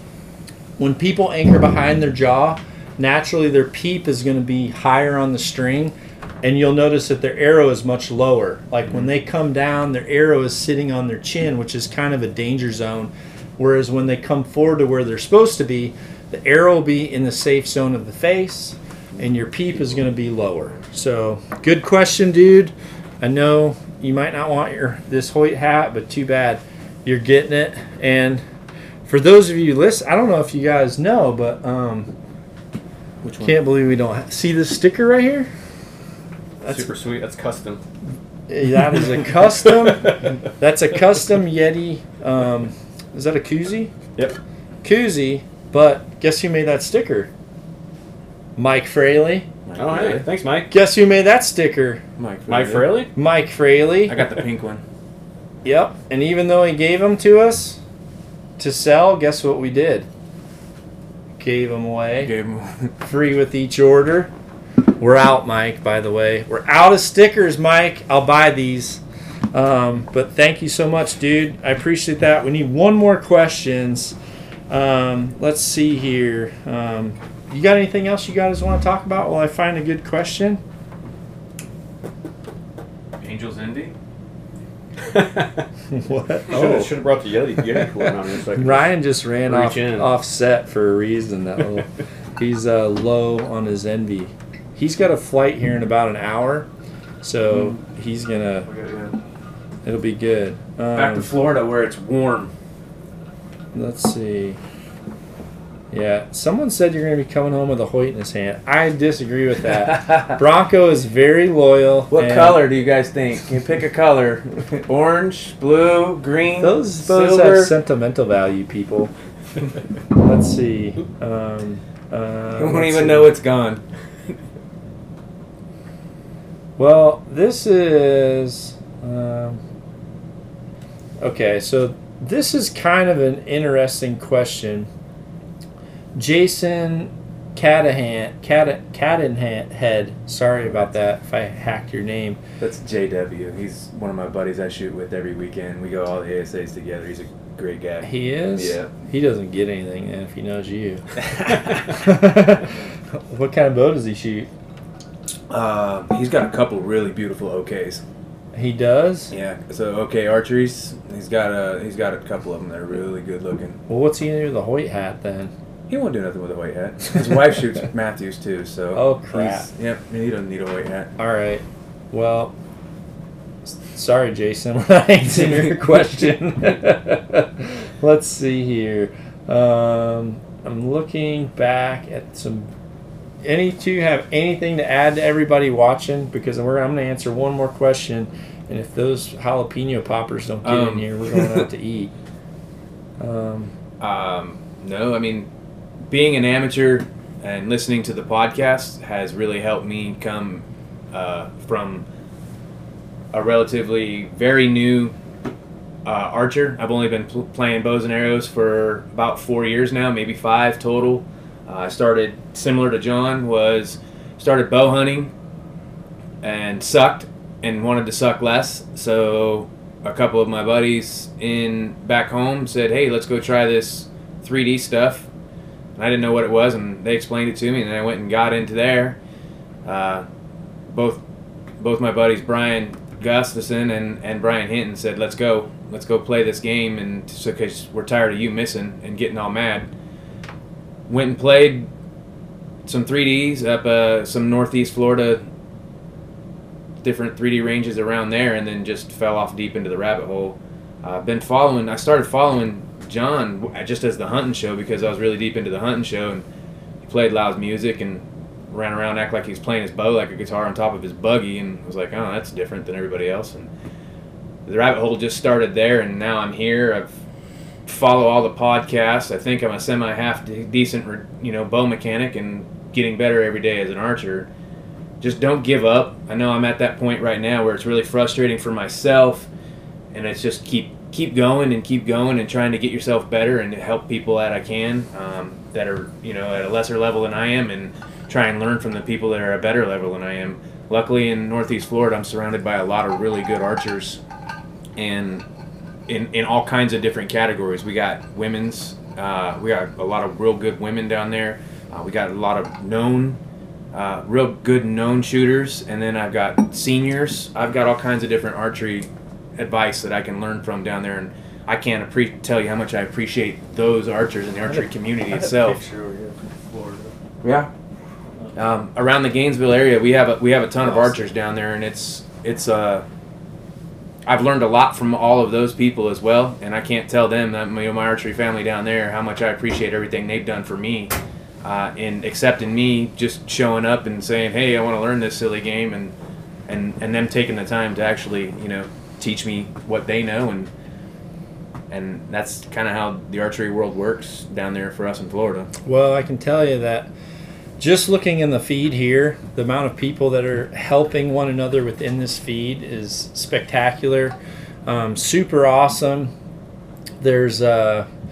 when people anchor behind their jaw, naturally their peep is going to be higher on the string and you'll notice that their arrow is much lower like when they come down their arrow is sitting on their chin which is kind of a danger zone whereas when they come forward to where they're supposed to be the arrow will be in the safe zone of the face and your peep is going to be lower so good question dude i know you might not want your this hoyt hat but too bad you're getting it and for those of you listen i don't know if you guys know but um Which one? can't believe we don't ha- see this sticker right here. That's Super sweet. That's custom. that is a custom. that's a custom Yeti. Um, is that a koozie? Yep. Koozie. But guess who made that sticker? Mike Fraley. Oh, hey. Thanks, Mike. Guess who made that sticker? Mike. Mike Fraley? Mike Fraley. I got the pink one. Yep. And even though he gave them to us to sell, guess what we did? Gave them away. Gave him. free with each order. We're out, Mike. By the way, we're out of stickers, Mike. I'll buy these. Um, but thank you so much, dude. I appreciate that. We need one more questions. Um, let's see here. Um, you got anything else you guys want to talk about while I find a good question? Angels Envy. what? Oh. Should have brought the Yeti, Yeti cooler on here so I Ryan just ran Reach off in. off set for a reason. That little, he's uh, low on his envy. He's got a flight here in about an hour, so he's gonna. It'll be good. Um, Back to Florida where it's warm. let's see. Yeah, someone said you're going to be coming home with a Hoyt in his hand. I disagree with that. Bronco is very loyal. What color do you guys think? Can you pick a color? Orange, blue, green, Those those have sentimental value, people. let's see. Um, uh, you won't even see. know it's gone. Well, this is. Um, okay, so this is kind of an interesting question. Jason Catahan, Cat, Cadenhead, head. Sorry about that if I hacked your name. That's JW. He's one of my buddies I shoot with every weekend. We go all the ASAs together. He's a great guy. He is? Yeah. He doesn't get anything then if he knows you. what kind of bow does he shoot? Uh, he's got a couple really beautiful OKs. He does? Yeah, so OK archeries. He's got a he's got a couple of them that are really good looking. Well, what's he with the Hoyt hat then? He won't do nothing with a white hat. His wife shoots Mathews too, so. Oh, crap. Yep, he doesn't need a white hat. All right. Well, sorry, Jason. We're not answering your question. Let's see here. Um, I'm looking back at some. Any two have anything to add to everybody watching? Because we're I'm going to answer one more question, and if those jalapeno poppers don't get in Um. here, we're going out to eat. Um, Um, no, I mean, being an amateur and listening to the podcast has really helped me come uh, from a relatively very new uh, archer. I've only been pl- playing bows and arrows for about four years now, maybe five total. Uh, I started similar to John, was started bow hunting and sucked and wanted to suck less. So a couple of my buddies in back home said, "Hey, let's go try this 3D stuff." And I didn't know what it was, and they explained it to me, and I went and got into there. Uh, both both my buddies Brian Gustafson and, and Brian Hinton said, "Let's go, let's go play this game," and so because we're tired of you missing and getting all mad. Went and played some 3ds up uh, some northeast Florida different 3D ranges around there, and then just fell off deep into the rabbit hole. Uh, been following. I started following John just as the hunting show because I was really deep into the hunting show, and he played loud music and ran around act like he was playing his bow like a guitar on top of his buggy, and was like, oh, that's different than everybody else. And the rabbit hole just started there, and now I'm here. I've follow all the podcasts. I think I'm a semi half decent, you know, bow mechanic and getting better every day as an archer. Just don't give up. I know I'm at that point right now where it's really frustrating for myself, and it's just keep keep going and keep going and trying to get yourself better and help people that I can um, that are you know at a lesser level than I am and try and learn from the people that are a better level than I am. Luckily in Northeast Florida, I'm surrounded by a lot of really good archers, and in, in all kinds of different categories. We got women's, uh, we got a lot of real good women down there, Uh, we got a lot of known, uh, real good known shooters, and then I've got seniors. I've got all kinds of different archery advice that I can learn from down there, and I can't appre- tell you how much I appreciate those archers and the archery community itself. Yeah. Um, around the Gainesville area, we have a, we have a ton of archers down there, and it's it's uh. I've learned a lot from all of those people as well, and I can't tell them that know, my archery family down there how much I appreciate everything they've done for me, uh, in accepting me, just showing up and saying, "Hey, I want to learn this silly game," and and and them taking the time to actually you know teach me what they know, and and that's kind of how the archery world works down there for us in Florida. Well, I can tell you that just looking in the feed here, the amount of people that are helping one another within this feed is spectacular, um, super awesome. There's, uh,